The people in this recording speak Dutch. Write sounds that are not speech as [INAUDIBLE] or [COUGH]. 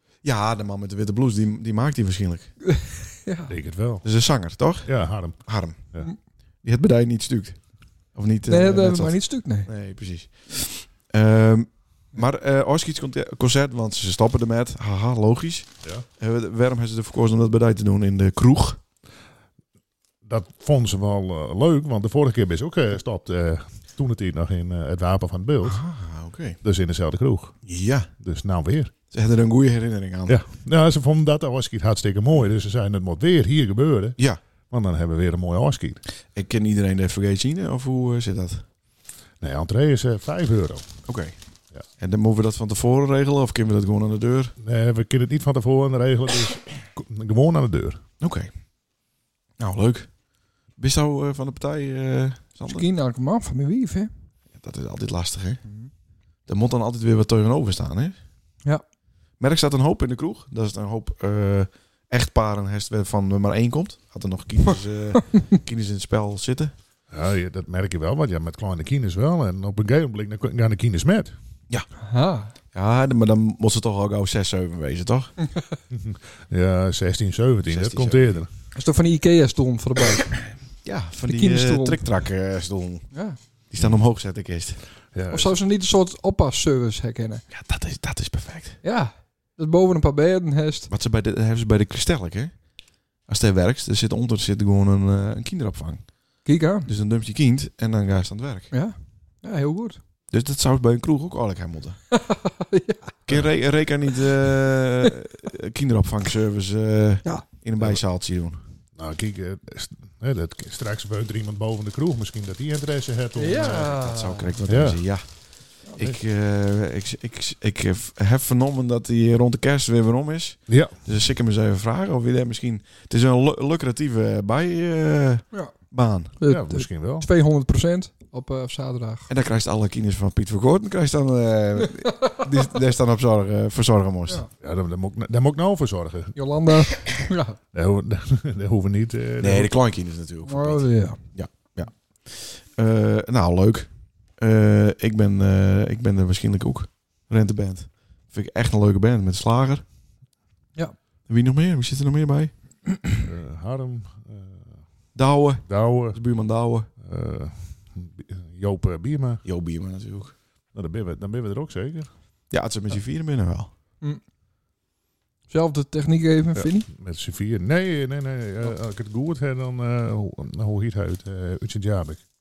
ja, de man met de witte blouse, die, die maakt die waarschijnlijk. [LAUGHS] Ja. Ik denk het wel. Dat is een zanger, toch? Ja, Harm. Harm. Ja. Die het bedrijf niet stukt. Of niet... eh, Nee, net dat hebben we zat. maar niet stuk, nee. Nee, precies. Ehm, maar eh als je iets conte- concert, want ze stoppen er met, haha, logisch. Ja. Eh, waarom hebben ze ervoor gekozen om dat bedrijf te doen in de kroeg? Dat vonden ze wel eh, leuk, want de vorige keer ben ze ook eh, gestapt. eh, toen het hier nog in eh, het Wapen van het Beeld. Ah, oké. Dus in dezelfde kroeg. Ja, Dus nou weer. ze hebben er een goede herinnering aan. Ja. Nou, ze vonden dat Oskiet hartstikke mooi. Dus ze zeiden, het moet weer hier gebeuren. Ja. Want dan hebben we weer een mooie Oskiet. Ik ken iedereen de FVG zien, of hoe eh, zit dat? Nee, entree is eh, 5 euro. Oké. Ja. En dan moeten we dat van tevoren regelen, of kunnen we dat gewoon aan de deur? Nee, we kunnen het niet van tevoren regelen, dus k- gewoon aan de deur. Oké. Nou, leuk. Bist jou eh, van de partij, eh, Sander? Misschien elke man van mijn wief, hè? Ja, dat is altijd lastig, hè? Er moet dan altijd weer wat tegenover staan, hè? Ja. Merk staat een hoop in de kroeg. Dat is een hoop eh, echtparen herst waarvan er maar één komt. Had er [LAUGHS] nog kinders, eh, kinders in het spel zitten. Ja, je- dat merk je wel, want ja, met kleine kines wel. En op een gegeven moment dan gaan de kines met. Aha. Ja, maar dan moet ze toch al gauw 6, 7 wezen, toch? Ja, 16, 17, 16, dat komt eerder. Dat is toch van die Ikea-stoel voor de buik? Ja, van Die die, eh kinderstoel. triktrak eh, stoel. ja. Die staan omhoog zetten, kist. Ja, Of zou ze niet een soort oppasservice herkennen? Ja, dat is, dat is perfect. Ja. Dat boven een paar bedden hest. Wat ze bij de, dat hebben ze bij de Kristellik, hè? Als hij werkt, er zit onder zit gewoon een, eh, een kinderopvang. Kijk aan. Dus dan dumpt je kind en dan ga je aan het werk. Ja. Ja, heel goed. Dus dat zou bij een kroeg ook eigenlijk aan [LAUGHS] moeten. Kan Re- Reka niet eh kinderopvangservice eh, Ja. in een bijzaaltje doen? Nou, kijk, eh, st- hè, dat, straks beukt er iemand boven de kroeg. Misschien dat die interesse heeft. om, eh, Dat zou correct wat Ja. ja. ja. Ik, eh, ik, ik, ik heb vernomen dat hij rond de kerst weer weer om is. ja, Dus ik hem eens even vragen of hij daar misschien... Het is een lu- lucratieve bijbaan. Ja. baan. De- ja, de- misschien wel. 200% op eh, zaterdag. en dan krijgt alle kinders van Piet Vergoorten... Krijgt dan, [LAUGHS] eh die, daar staan op zorg, eh, verzorgen moest. Ja. Ja, daar, daar moet ik, daar moet ik nou voor zorgen. Jolanda. ja. Daar hoeven, [LAUGHS] daar hoeven we niet... eh, daar Nee, de hoeven- kleinkinders natuurlijk. van Piet. Oh, ja. Eh, nou, leuk. Eh, ik, ben, eh, ik ben er waarschijnlijk ook. Renteband. Vind ik echt een leuke band met Slager. Ja. Wie nog meer? Wie zit er nog meer bij? eh, Harm, eh Douwe. Douwe, Dat is buurman Douwe. eh, Bi- Joop eh, Bierma. Jo Bierman natuurlijk. Nou, dan ben, we, dan ben we er ook zeker. Ja, het zit met je vieren binnen wel. Zelfde techniek even, Ja. vind je? Met z'n vier. Nee, nee, nee. eh, als ik het goed heb, dan eh, hoe- nou, hoe heet hij het? eh Utsint Jabik.